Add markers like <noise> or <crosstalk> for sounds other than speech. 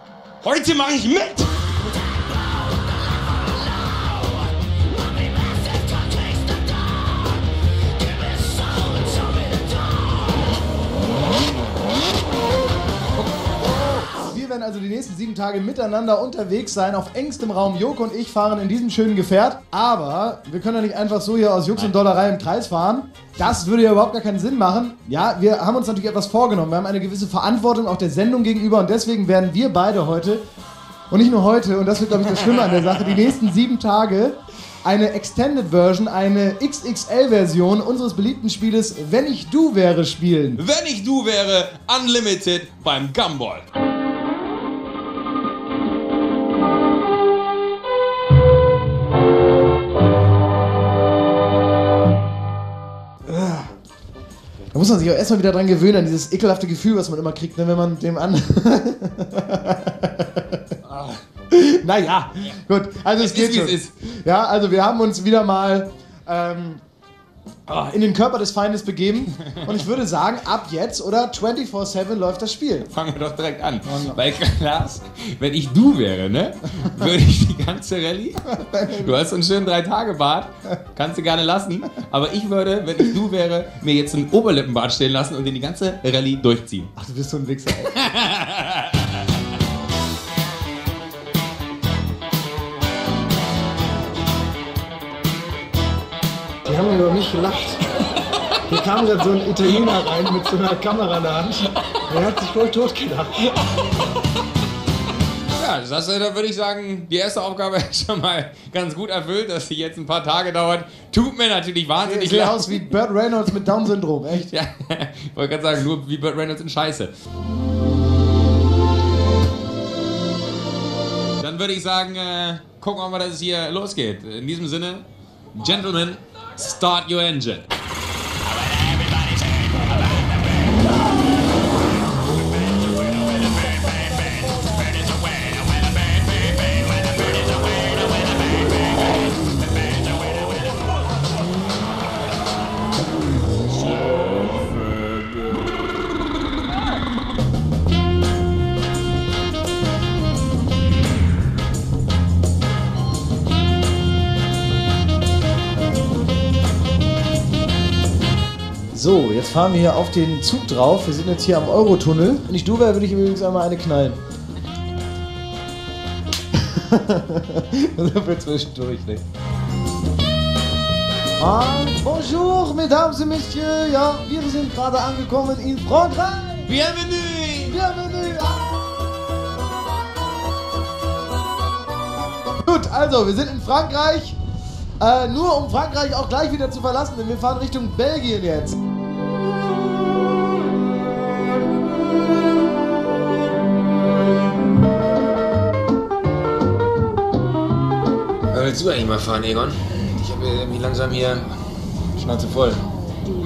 heute mache ich mit! Also die nächsten sieben Tage miteinander unterwegs sein, auf engstem Raum. Joko und ich fahren in diesem schönen Gefährt. Aber wir können ja nicht einfach so hier aus Jux und Dollerei im Kreis fahren. Das würde ja überhaupt gar keinen Sinn machen. Ja, wir haben uns natürlich etwas vorgenommen. Wir haben eine gewisse Verantwortung auch der Sendung gegenüber. Und deswegen werden wir beide heute, und nicht nur heute, und das wird, glaube ich, das Schlimme an der Sache, die nächsten sieben Tage eine Extended Version, eine XXL-Version unseres beliebten Spieles Wenn ich du wäre spielen. Wenn ich du wäre, Unlimited beim Gumball. Da muss man sich auch erstmal wieder dran gewöhnen, an dieses ekelhafte Gefühl, was man immer kriegt, ne, wenn man dem an. <laughs> naja, gut. Also es Es geht ist, schon. es ist. Ja, also wir haben uns wieder mal ähm, in den Körper des Feindes begeben. Und ich würde sagen, ab jetzt oder 24-7 läuft das Spiel. Fangen wir doch direkt an. Weil Klaas, wenn ich du wäre, ne, würde ich die ganze Rallye, du hast so einen schönen Drei-Tage-Bart, kannst du gerne lassen, aber ich würde, wenn ich du wäre, mir jetzt einen Oberlippenbart stehen lassen und den die ganze Rallye durchziehen. Ach, du bist so ein Wichser, ey. <laughs> Die haben über mich gelacht. Hier kam gerade so ein Italiener rein mit so einer Kamera in der Hand. Der hat sich voll tot gedacht. Ja, das, äh, da würde ich sagen, die erste Aufgabe <laughs> ist schon mal ganz gut erfüllt, dass sie jetzt ein paar Tage dauert. Tut mir natürlich Ich wahnsinnig sehe leid. aus wie Burt Reynolds mit Down-Syndrom, echt. Ja, <laughs> ich wollte gerade sagen, nur wie Burt Reynolds in Scheiße. Dann würde ich sagen, äh, gucken wir mal, dass es hier losgeht. In diesem Sinne, Gentlemen, start your engine. So, jetzt fahren wir hier auf den Zug drauf. Wir sind jetzt hier am Eurotunnel. Wenn ich du wäre, würde ich übrigens einmal eine knallen. <laughs> das wird zwischendurch, ne? Ah, bonjour, mesdames et messieurs. Ja, wir sind gerade angekommen in Frankreich. Bienvenue! Bienvenue. Gut, also, wir sind in Frankreich. Äh, nur um Frankreich auch gleich wieder zu verlassen, denn wir fahren Richtung Belgien jetzt. Willst du eigentlich mal fahren, Egon? Ich habe irgendwie langsam hier Schnauze voll.